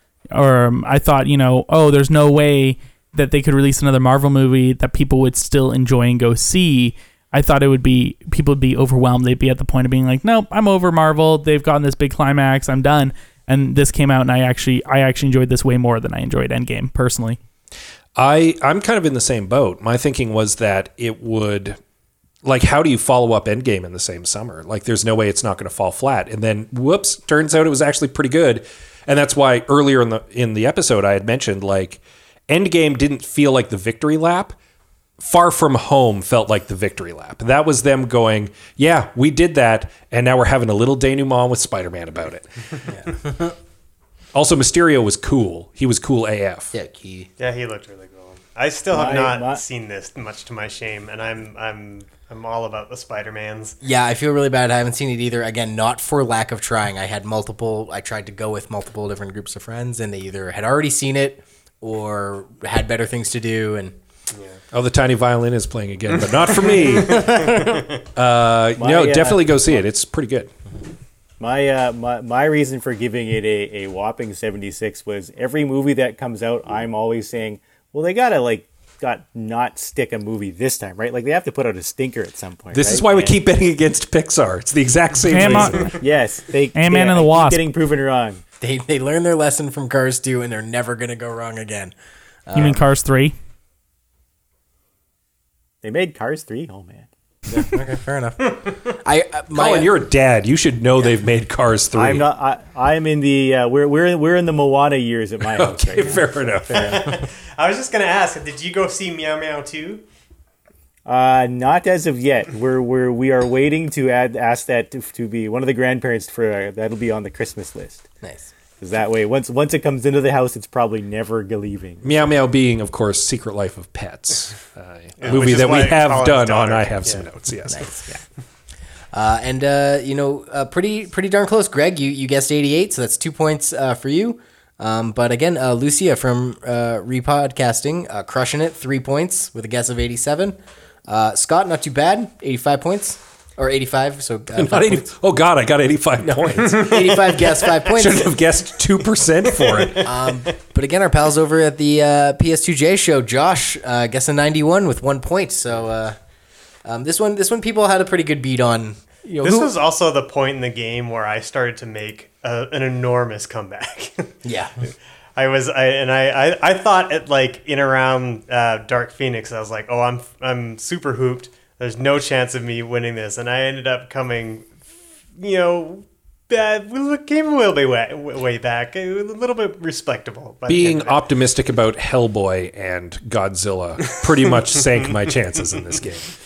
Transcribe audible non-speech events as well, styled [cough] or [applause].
or um, I thought you know, oh, there's no way that they could release another Marvel movie that people would still enjoy and go see. I thought it would be people would be overwhelmed. They'd be at the point of being like, nope, I'm over Marvel. They've gotten this big climax. I'm done. And this came out, and I actually I actually enjoyed this way more than I enjoyed Endgame personally. I I'm kind of in the same boat. My thinking was that it would like how do you follow up Endgame in the same summer? Like there's no way it's not going to fall flat. And then whoops, turns out it was actually pretty good. And that's why earlier in the in the episode I had mentioned like Endgame didn't feel like the victory lap. Far From Home felt like the victory lap. That was them going, "Yeah, we did that, and now we're having a little denouement with Spider-Man about it." also, Mysterio was cool. He was cool AF. Yeah, key. Yeah, he looked really cool. I still have My- not my- seen this, much to my shame, and I'm I'm I'm all about the Spider Mans. Yeah, I feel really bad. I haven't seen it either. Again, not for lack of trying. I had multiple. I tried to go with multiple different groups of friends, and they either had already seen it or had better things to do. And Oh, the tiny violin is playing again, but not for me. [laughs] uh, no, uh, definitely go see it. It's pretty good. My, uh, my my reason for giving it a, a whopping 76 was every movie that comes out, I'm always saying, well, they gotta like got not stick a movie this time, right? Like they have to put out a stinker at some point. This right? is why we And- keep betting against Pixar. It's the exact same Am reason. Yes, they Ant-Man yeah, and the I keep Wasp. getting proven wrong. they they learned their lesson from Cars 2, and they're never gonna go wrong again. You mean uh, Cars three? They made Cars three. Oh man, Okay, fair enough. [laughs] I uh, my, Colin, you're a dad. You should know they've made Cars 3. I'm not. I, I'm in the. Uh, we're we're we're in the Moana years at my [laughs] house Okay, right now. fair enough. [laughs] I was just gonna ask, did you go see Meow Meow too? Uh, not as of yet. We're we're we are waiting to add ask that to, to be one of the grandparents for uh, that'll be on the Christmas list. nice. Because that way, once once it comes into the house, it's probably never leaving. Meow Meow being, of course, Secret Life of Pets. Uh, which movie that we have Colin's done on I Have Some. Notes, yes. Nice. Uh, and uh, you know, uh, pretty pretty darn close, Greg. You you guessed 88, so that's two points uh, for you. Um, but again, uh, Lucia from uh, Repodcasting, uh, crushing it, three points with a guess of 87. Uh, Scott, not too bad, 85 points or 85. So uh, [laughs] Not 80, oh, God, I got 85 points. [laughs] 85 guess, five [laughs] points. Should have guessed 2% for it. Um, but again, our pals over at the uh, PS2J show, Josh, uh, guessing 91 with one point. So uh, um, this one, this one, people had a pretty good beat on. You know, This who- was also the point in the game where I started to make a, an enormous comeback. yeah. I was, I and I, I, I thought at like in around uh, Dark Phoenix, I was like, oh, I'm, I'm super hooped. There's no chance of me winning this, and I ended up coming, you know, bad. We came a little bit way, way back, a little bit respectable. by Being optimistic about Hellboy and Godzilla pretty much [laughs] sank my chances in this game.